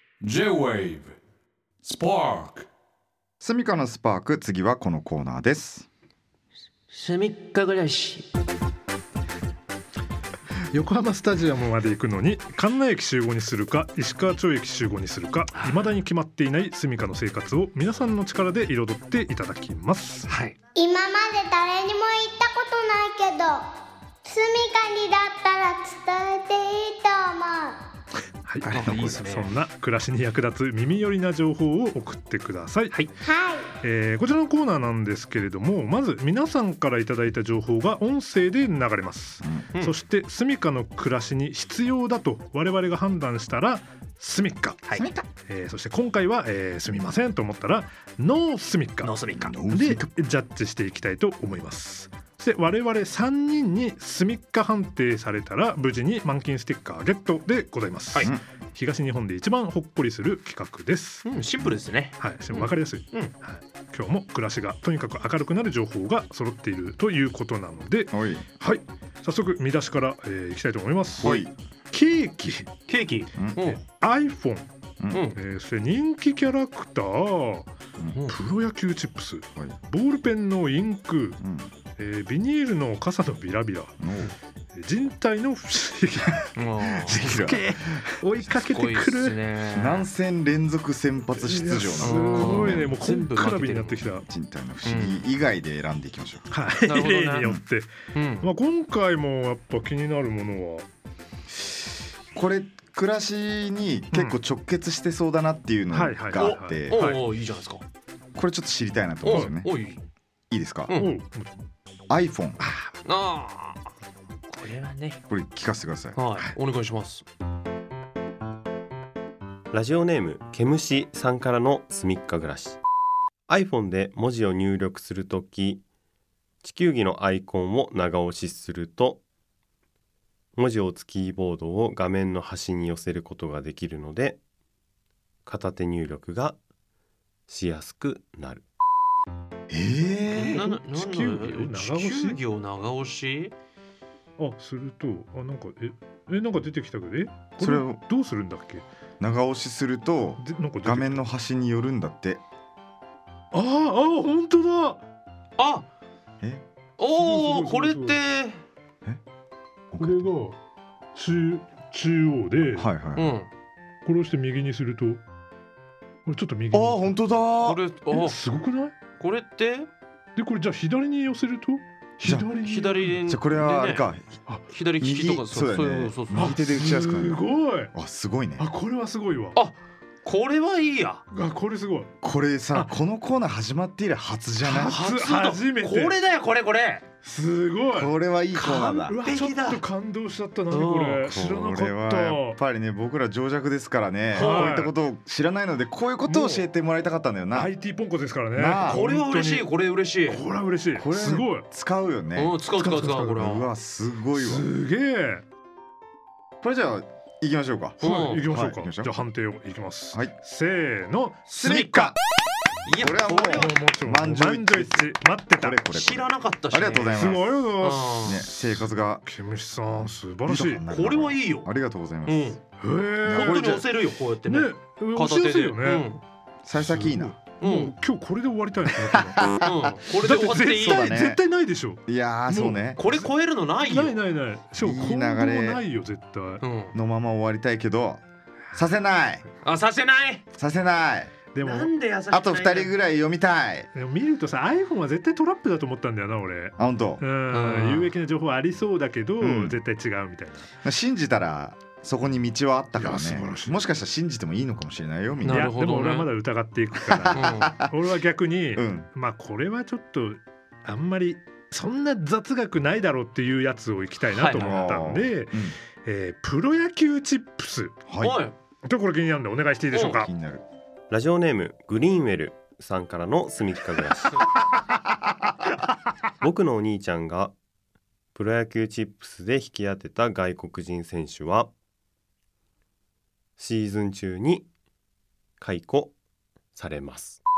J-Wave Spark スミカのスパーク次はこのコーナーです隅っこ暮らし横浜スタジアムまで行くのに神奈駅集合にするか石川町駅集合にするか未だに決まっていない住処の生活を皆さんの力で彩っていただきますはい今まで誰にも言ったことないけどすみかにだったら伝えていいと思うはい、あいいですねそんな暮らしに役立つ耳寄りな情報を送ってください、はいはいえーこちらのコーナーなんですけれどもまず皆さんからいただいた情報が音声で流れます、うんそして住処の暮らしに必要だと我々が判断したら住処、はいえーそして今回は、えーすみませんと思ったらノー住処ノースミッカでジャッジしていきたいと思いますそして我々3人に隅っか判定されたら無事に満金ステッカーゲットでございます、はい東日本で一番ほっこりする企画です、うんシンプルですねはい、しかも分かりやすい、うんはい、今日も暮らしがとにかく明るくなる情報が揃っているということなので、おいはい、早速見出しから、えーいきたいと思います、おいケーキケーキうんうん iPhone、うんえーそして人気キャラクターうんプロ野球チップおスいボールペンのインク、うんえービニールの傘のビラビラ人体の不思もうおい議追いかけて濃いっくするね何戦連続先発出いやす場なごいねもうこ全ん部くらびになってきたは人体の不思議以外で選んでいきましょうい、なるほどね例によって、うんまあ、今回もやっぱ気になるものはこれ暮らしに結構直結してそうだなっていうのうんはいはいがあっておはいうおういいじゃないですかこれちょっと知りたいなと思おうんうですよねおいいいですかうんおう iPhone ああこれはねこれ聞かせてくださいはいお願いしますラジオネームケムシさんからのすみっか暮らし iPhone で文字を入力するとき地球儀のアイコンを長押しすると文字を打つキーボードを画面の端に寄せることができるので片手入力がしやすくなるええなな地球儀をなんだ長押し地球儀を長押しあするとあなんかええなんか出てきたけどえそれをどうするんだっけ長押しするとでなんか出てきた画面の端によるんだってあああ本当だあえおおすこごれいっすごいすごいてこれが中中央で、はいはういんこれをして右にするとこれちょっと右あにあ本当こだれえあすごくないこれってでこれじゃあ左に寄せるとじゃあ左に左にじゃあこれはあれか左利き右とかそうだいよのねそうそう右手で打ちやすくなするごいあすごいねあこれはすごいわあこれはいいやあこれすごいこれさこのコーナー始まって以来初じゃない初だ初めてこれだよこれこれすごいこれはいいコーナーだうわちょ璧だっと感動しちゃったなうんこれ知らこなれかはっやったぱりね僕ら情弱ですからね、はいこういったことを知らないのでこういうことを教えてもらいたかったんだよな、 IT ポンコツですからねなあこれは嬉しい本これ嬉しい当にこれは嬉しいこれはねすごい使うよね、うん使う使う使うこれはうわすごいわすげえこれじゃあ行きましょうかうんはい行きましょうはい行きかましょじうゃあ判定をいきますはいせーのスミッカいやこれはもうこれはもちろん満場一致満場一致待ってこたれこれ知こらなかったしありがとうございますごいありがとうございますれ、ね、生ま活がケムシさん素晴らしいへ豊かになるこれはいいよありがとうございます、うんねえ本当に押せるよこうやってねね、押しやすいよね。幸先いいな、うんうんうもんう今日これで終わりた いですね。だこれで終わっってていい絶そうだ対ね絶対ないでしょ。いやーそうねこれ超えるのないよないないない。しかもいい今流れ後もないよ絶対。うんのまま終わりたいけどさせないあさせないさせないでもなんで優しくないあと2人ぐらい読みたいでも見るとさ、iPhone は絶対トラップだと思ったんだよな俺。あ本当う、うんん、有益な情報ありそうだけど、うん絶対違うみたい信じたらそこに道はあったからいや素ね晴らしいもしかしたら信じてもいいのかもしれないよみんな。ないなや、るほどでねも俺はまだ疑っていくかう ら。俺は逆に、うんまあこれはちょっとあんまりそんな雑学ないだろうっていうやつを行きたいなと思ったんで、うえープロ野球チップん、ス。んはおいいちょっとこれ気になるんでお願いしていいでしょうか気。になるラジオネームグリーンウェルさんからのすみっか暮らし僕のお兄ちゃんがプロ野球チップスで引き当てた外国人選手はシーズン中に解雇されます